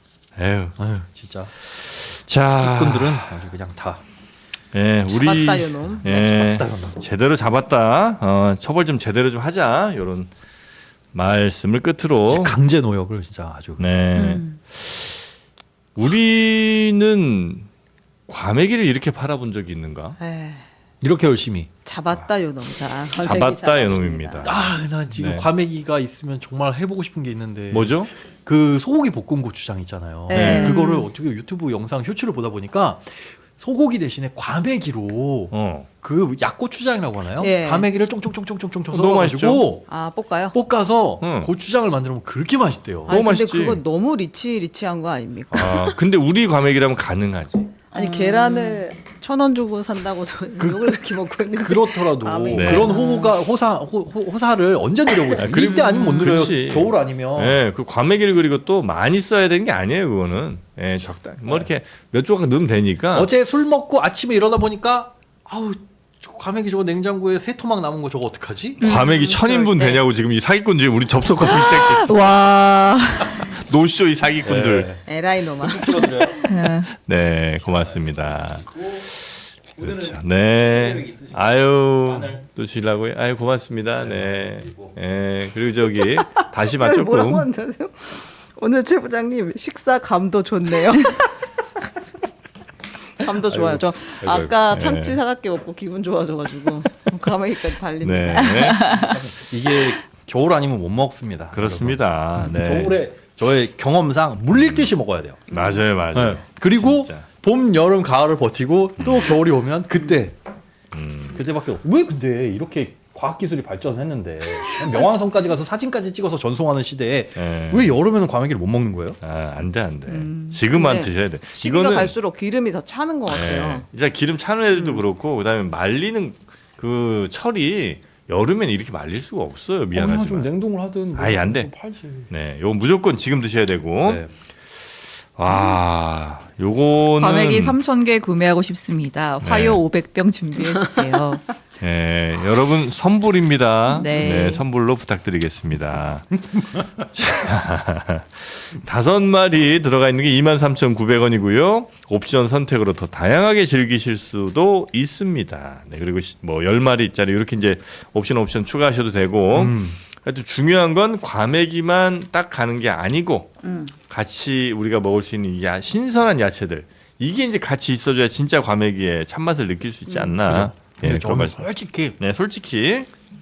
에휴. 아유 진짜 자, 사기꾼들은 아주 그냥 다 예, 우리 잡았다 요놈. 예. 제대로 잡았다. 어, 처벌 좀 제대로 좀 하자. 이런 말씀을 끝으로 강제 노역을 진짜 아주 네. 음. 우리는 과메기를 이렇게 팔아본 적이 있는가? 에이, 이렇게 열심히. 잡았다 요놈. 자, 잡았다 요놈입니다. 아, 나 지금 네. 과메기가 있으면 정말 해보고 싶은 게 있는데. 뭐죠? 그 소고기 볶음 고추장 있잖아요. 네. 그거를 어떻게 유튜브 영상 쇼츠를 보다 보니까 소고기 대신에 과메기로 어. 그 약고추장이라고 하나요? 예. 과메기를 쫑쫑쫑쫑쫑쫑 쳐서 너무 가지고 아 볶아요? 볶아서 응. 고추장을 만들면 그렇게 맛있대요. 아니 근데 맛있지. 그거 너무 리치 리치한 거 아닙니까? 아, 근데 우리 과메기라면 가능하지. 아니 계란을 천 원 주고 산다고 저 욕을 그렇게 먹고 있는데 그렇더라도 과메기. 네. 그런 호가 호사 호, 호- 호사를 언제 누려보세요? 아, 그리고- 이때 아니면 못 누려요. 그치. 겨울 아니면. 예, 그 과메기를 그리고 또 많이 써야 되는 게 아니에요, 그거는. 예, 적당. 뭐 이렇게 몇 조각 넣으면 되니까. 어제 술 먹고 아침에 일어나 보니까 아우 저 과메기 저거 냉장고에 세 토막 남은 거 저거 어떡하지? 과메기 천인분 그럴 때. 되냐고 지금 이 사기꾼들이 우리 접속하기 시작했어. 와. 노쇼 이 사기꾼들. 에라이 놈아. 네, 고맙습니다. 그렇죠. 네. 아유, 또 주려고요? 아유, 고맙습니다. 네. 예, 그리고 저기, 다시 뭐라고 맞춰봄. 하는지 오늘 최 부장님 식사 감도 좋네요. 감도 좋아요. 저 아이고, 아까 아이고. 참치 네. 사각게 먹고 기분 좋아져가지고 가마니까지 달립니다. 네. 이게 겨울 아니면 못 먹습니다. 그렇습니다. 네. 겨울에 저의 경험상 물릴 듯이 먹어야 돼요. 맞아요, 맞아요. 네. 그리고 진짜. 봄, 여름, 가을을 버티고 또 겨울이 오면 그때 음. 그때밖에 없. 왜 근데 이렇게 과학 기술이 발전했는데 명왕성까지 가서 사진까지 찍어서 전송하는 시대에 네. 왜 여름에는 과메기를 못 먹는 거예요? 아, 안 돼, 안 돼. 지금만 근데 드셔야 돼. 시기가 갈수록 기름이 더 차는 것 같아요. 네. 이제 기름 차는 애들도 그렇고 그다음에 말리는 그 철이 여름엔 이렇게 말릴 수가 없어요. 어, 좀 미안하지만. 냉동을 하든 뭐 아예 안 돼. 좀 팔지. 네, 요거 무조건 지금 드셔야 되고. 네. 와, 요거는 과메기 3,000개 구매하고 싶습니다. 화요 500병 준비해 주세요. 예, 여러분 선불입니다. 네. 네. 선불로 부탁드리겠습니다. 자, 다섯 마리 들어가 있는 게 23,900원이고요. 옵션 선택으로 더 다양하게 즐기실 수도 있습니다. 네, 그리고 시- 뭐 10마리짜리 이렇게 이제 옵션 옵션 추가하셔도 되고. 음. 하여튼 중요한 건 과메기만 딱 가는 게 아니고 음. 같이 우리가 먹을 수 있는 야, 신선한 야채들 이게 이제 같이 있어줘야 진짜 과메기의 참맛을 느낄 수 있지 않나. 예, 근데 그런 저는 말씀. 솔직히 네, 솔직히